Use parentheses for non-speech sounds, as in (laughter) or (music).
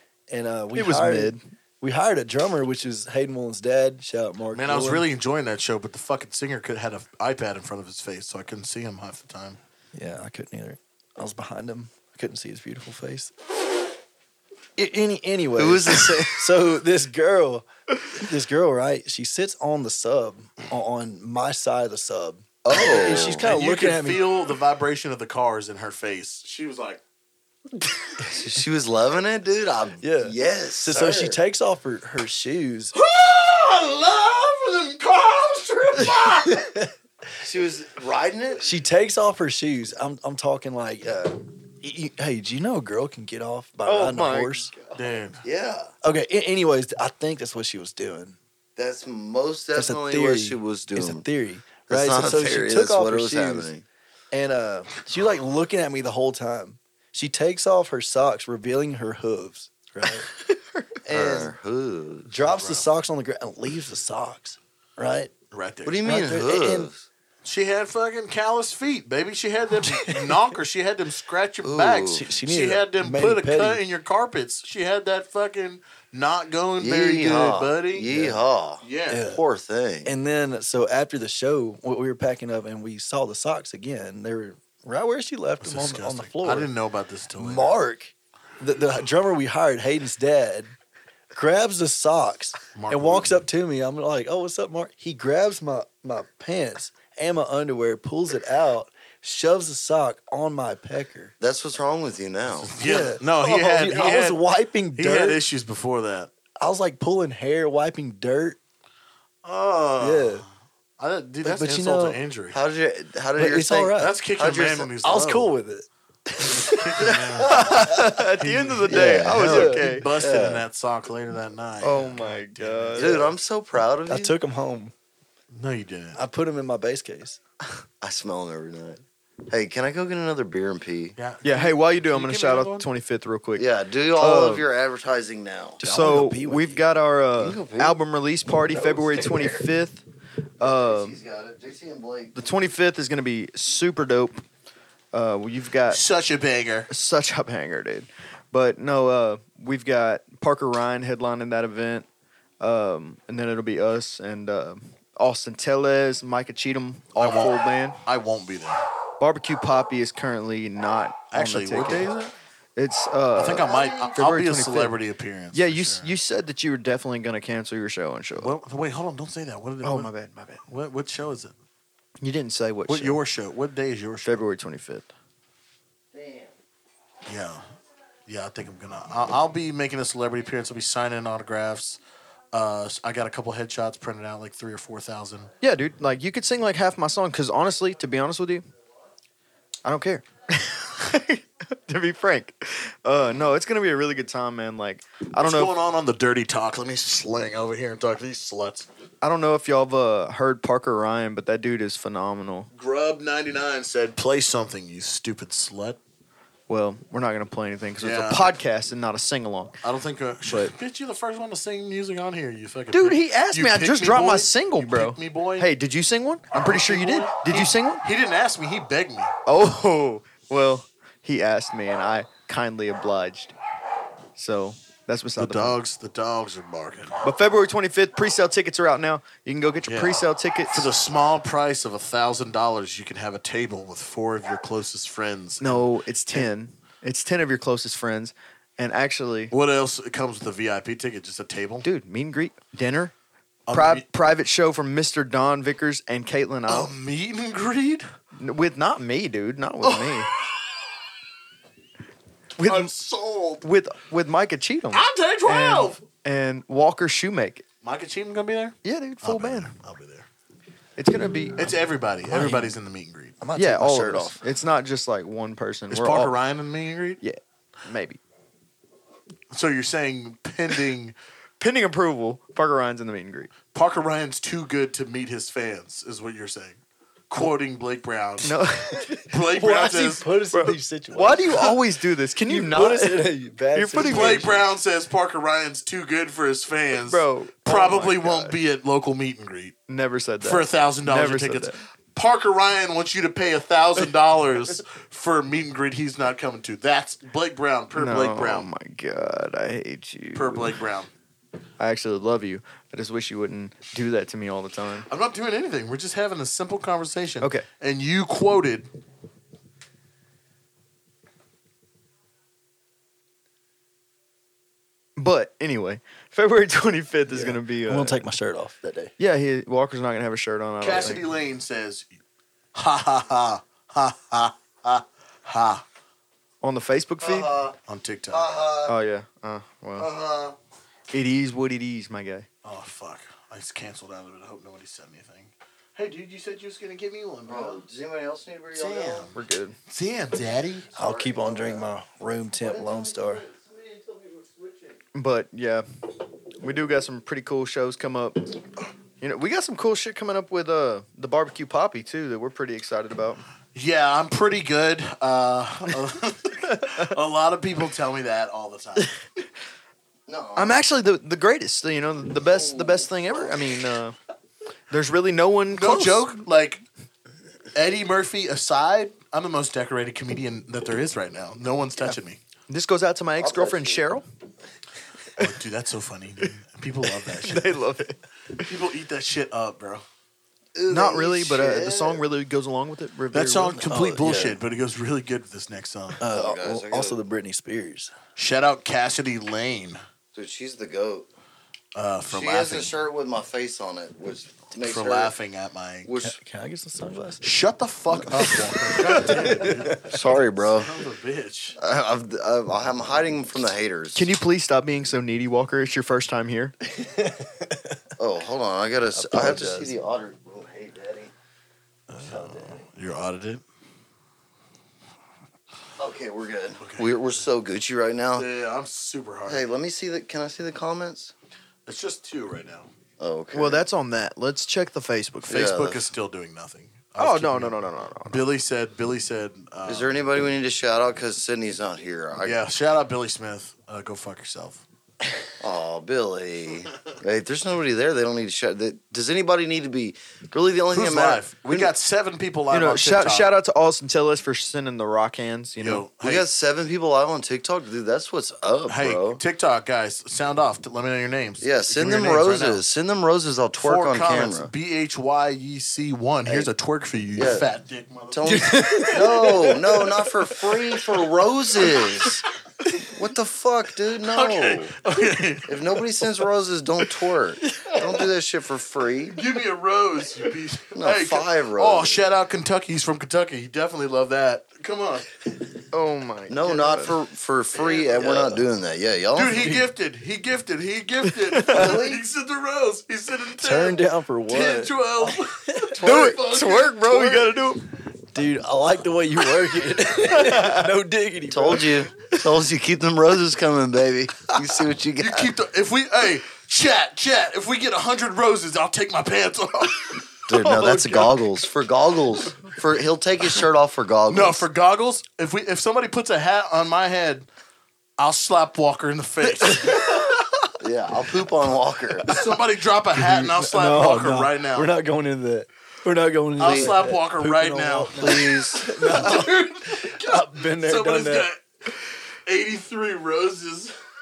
And uh, we It was hired, mid. We hired a drummer, which is Hayden Mullen's dad. Shout out Mark. Man, I was Mullen. really enjoying that show, but the fucking singer could had an iPad in front of his face, so I couldn't see him half the time. Yeah, I couldn't either. I was behind him. I couldn't see his beautiful face. A- Any, anyway, It (laughs) was the same. so this girl, this girl, right? She sits on the sub on on my side of the sub, and Oh, she's kind of you looking could at me. feel the vibration of the cars in her face. She was like, she was loving it, dude. I, Yeah. Yes. so, so sir. (laughs) she takes off her, her shoes. I love them (laughs) cars She was riding it. She takes off her shoes. I'm I'm talking like, uh, y- y- hey, do you know a girl can get off by Oh riding a my horse? Dude, Yeah. Okay. a- anyways, I think that's what she was doing. That's most That's a definitely what theory. she was doing. It's a theory, right? That's not so a theory. she took That's off what her it was shoes. happening. and uh, she was, like looking at me the whole time. She takes off her socks, revealing her hooves, (laughs) right? and Her hooves. drops the socks on the ground and leaves the socks, right? right there. What do you mean Right there, and- and- hooves? she had fucking callous feet, baby. She (laughs) had them knocker. She had them scratch your Ooh. backs. She- she She, needed a had them mani put a pedi. cut in your carpets. She had that fucking not going very Yeehaw. good, buddy. Yeehaw. Yeah. Yeah. Poor thing. And then, so after the show, we we were packing up and we saw the socks again. They were right where she left It's them on, the- on the disgusting. floor. I didn't know about this till later. Mark, the, the drummer we hired, Hayden's dad, grabs the socks Mark and walks Wheaton. up to me. I'm like, "Oh, what's up, Mark?" He grabs my my pants and my underwear, pulls it out, shoves the sock on my pecker. That's what's wrong with you now. Yeah. No, he Oh, had. dude, He, I had, was wiping he had dirt. issues before that. I was like pulling hair, wiping dirt. Oh. yeah, I, don't- dude, But- that's but you insult know- to injury. How did you, how did But your it's thing- all right. That's kicking a how'd you man say- when he's I was low. cool with it. Kicking a man. At the end of the day, I was hell yeah. okay. Busted in that sock later that night. Oh my god, Dude, I'm so proud of you. I took him home. No, you didn't. I put him in my base case. I smell them every night. Hey, can I go get another beer and pee? Yeah. Yeah. Hey, while you do, I'm Can you gonna give me shout another out the 25th real quick. Yeah, do all Uh, of your advertising now. I wanna So go pee with we've you. got our You can go uh, pee. album release party February 25th. Um, He's got it. JC and Blake. the 25th is gonna be super dope. Uh, well, you've (laughs) got Such a banger. such a banger, dude. But no, uh, we've got Parker Ryan headlining that event, um, and then it'll be us and uh, Austin Teles, Micah Cheatham, all I won't- full band. I won't be there. Barbecue Poppy is currently not Actually, On the what day ticket. is it? It's uh, I think I might. I- I'll February be a 25th. celebrity appearance. yeah. for You s sure. you said that you were definitely gonna cancel your show and show up. Well, wait, hold on. Don't say that. What? oh what, my bad, my bad. What, what show is it? You didn't say what. What show. your show? What day is your show? February 25th. Yeah, yeah. I think I'm gonna. I'll, I'll be making a celebrity appearance. I'll be signing autographs. Uh, I got a couple headshots printed out, like three or four thousand. Yeah, dude. Like you could sing like half my song because honestly, to be honest with you, I don't care. (laughs) to be frank, uh, no, it's gonna be a really good time, man. Like I don't What's know, going on on the dirty talk. Let me sling over here and talk to these sluts. I don't know if y'all have uh, heard Parker Ryan, but that dude is phenomenal. Grub ninety nine said, "Play something, you stupid slut." Well, we're not gonna play anything because Yeah. it's a podcast and not a sing along. I don't think. Uh, (laughs) But- bitch, you the first one to sing music on here. You fucking Dude, pick- he asked you me. I pick just dropped boy. my single, You bro. pick me, boy. Hey, did you sing one? I'm pretty sure you did. Did you sing one? He didn't ask me. He begged me. Oh, well, he asked me, and I kindly obliged. So that's The beside the, point. dogs. The dogs are barking. But February 25th, pre-sale tickets are out now. You can go get your Yeah. pre-sale tickets. For the small price of a thousand dollars, you can have a table with four of your closest friends. no, it's 10. It's 10 of your closest friends. And actually, What else comes with a VIP ticket? Just a table. dude, meet and greet, dinner, A pri- meet- Oh. private show from Mr. Don Vickers and Caitlin a Isle. meet and greet. N- With not me, dude, not with (laughs) me. With, I'm sold. with with Micah Cheatham I'm day twelve. and Walker Shoemaker. Micah Cheatham gonna be there. Yeah, dude, I'll full be band. there. I'll be there. It's gonna be It's everybody. Everybody's in the meet and greet. I might yeah, take my all shirt of off. us. It's not just like one person. Is We're Parker all- Ryan in the meet and greet? Yeah, maybe. So you're saying pending Pending approval, Parker Ryan's in the meet and greet. Parker Ryan's too good to meet his fans is what you're saying. Quoting Blake Brown. No. (laughs) Blake Why Brown does says he put us Bro, in these situations? Why do you (laughs) always do this? Can you, You put not? us in a bad You're putting situation. Blake Brown says Parker Ryan's too good for his fans. Bro, probably oh my won't God. be at local meet and greet (laughs) Never said that. for a thousand dollars Never in said tickets. that. Parker Ryan wants you to pay a (laughs) thousand dollars for a meet and greet he's not coming to. That's Blake Brown per No, Blake Oh Brown my god, I hate you. per Blake Brown. I actually love you. I just wish you wouldn't do that to me all the time. I'm not doing anything. We're just having a simple conversation. Okay. And you quoted But anyway, February (laughs) 25th is gonna be. I'm Uh, gonna take my shirt off that day. yeah, he, Walker's not gonna have a shirt on. I don't Cassidy think. Lane says, "Ha ha ha ha ha ha ha." on the Facebook feed. On TikTok. oh yeah. Uh, well, Uh-huh. it is what it is, my guy. Oh fuck! I just canceled out of it. I hope nobody said anything. Hey, dude, you said you was gonna give me one, bro. Oh, does anybody else need to bring Damn. We're good. Damn, daddy. I'll keep on drinking my room temp Lone Star. But yeah, we do got some pretty cool shows come up. You know, we got some cool shit coming up with uh the barbecue poppy too that we're pretty excited about. Yeah, I'm pretty good. Uh, (laughs) a lot of people tell me that all (laughs) the time. No. I'm actually the, the greatest, you know, the best the best thing ever. I mean, uh, there's really no one No close. joke. Like Eddie Murphy aside, I'm the most decorated comedian that there is right now. No one's touching me. This goes out to my ex girlfriend Cheryl. Oh, dude, that's so funny. Dude. People love that (laughs) shit. (laughs) they love it. People eat that shit up, bro. Not really, but uh, the song really goes along with it. That song, complete yeah. bullshit, but it goes really good with this (laughs) next song. Uh, Oh, guys, I well, gotta- also the Britney Spears. Shout out Cassidy Lane Dude, she's the goat. uh, for she has laughing a shirt with my face on it, which makes for her. laughing at my. Can, Which, can I get some sunglasses? Shut the (laughs) fuck up, Walker. sorry, bro. Son of a bitch. (laughs) I- I've, I've, I'm hiding from the haters. Can you please stop being so needy, Walker? It's your first time here. Oh, hold on. I gotta. s- I, have to Apologize. see the otter. Oh, hey, daddy. You're audited. Okay, we're good. Okay. We're, we're so Gucci right now. Yeah, I'm super hard. Hey, let me see the. Can I see the comments? It's just two right now. Oh, okay. Well, that's on that. Let's check the Facebook. Yeah, Facebook that's- is still doing nothing. I Oh was no keeping no up. no no no no. Billy said. Billy said. Uh, Is there anybody we need to shout out? Cause Sydney's not here. I, yeah. Shout out Billy Smith. Uh, go fuck yourself. Oh, (laughs) Billy. hey, if there's nobody there, they don't need to shout. They, does anybody need to be? Really, the only Who's thing that matters. live? We got seven people live You know, on shout, TikTok. shout out to Austin Tillis for sending the rock hands. You Yo, know, We hey, got seven people live on TikTok, dude. That's what's up, hey, bro. TikTok guys, sound off. T- Let me know your names. yeah, Give send me your them names right roses. now. send them roses. I'll twerk Four on comments. camera. B H Y E C one. Here's a twerk for you, you yeah. fat dick mother. Tell them, no, no, not for free, for roses. What the fuck, dude? No. If nobody sends roses, don't twerk. Don't do that shit for free. Give me a rose, you piece. No, five Oh, roses. shout out Kentucky. He's from Kentucky. He definitely loved that. Come on, oh my. No, God. not for for free. and We're not doing that. Yeah, y'all. dude. He gifted. He gifted. He gifted. he sent the rose. He sent it. Turn down for 10, what? 12. do it. Twerk, bro. You gotta do it. Dude, I like the way you work it. (laughs) no diggity. bro. told you, told you, keep them roses coming, baby. You see what you You got. keep the. If we, hey, chat, chat. If we get hundred roses, I'll take my pants off. Dude, no, that's goggles for goggles. For he'll take his shirt off for goggles. no, for goggles. If we, if somebody puts a hat on my head, I'll slap Walker in the face. yeah, I'll poop on Walker. somebody drop a hat and I'll slap No, Walker no, right now. We're not going into that. We're not going into I'll that. slap Walker Pooping right on now. Walker. Please, I've been there, done Somebody's that. got 83 roses.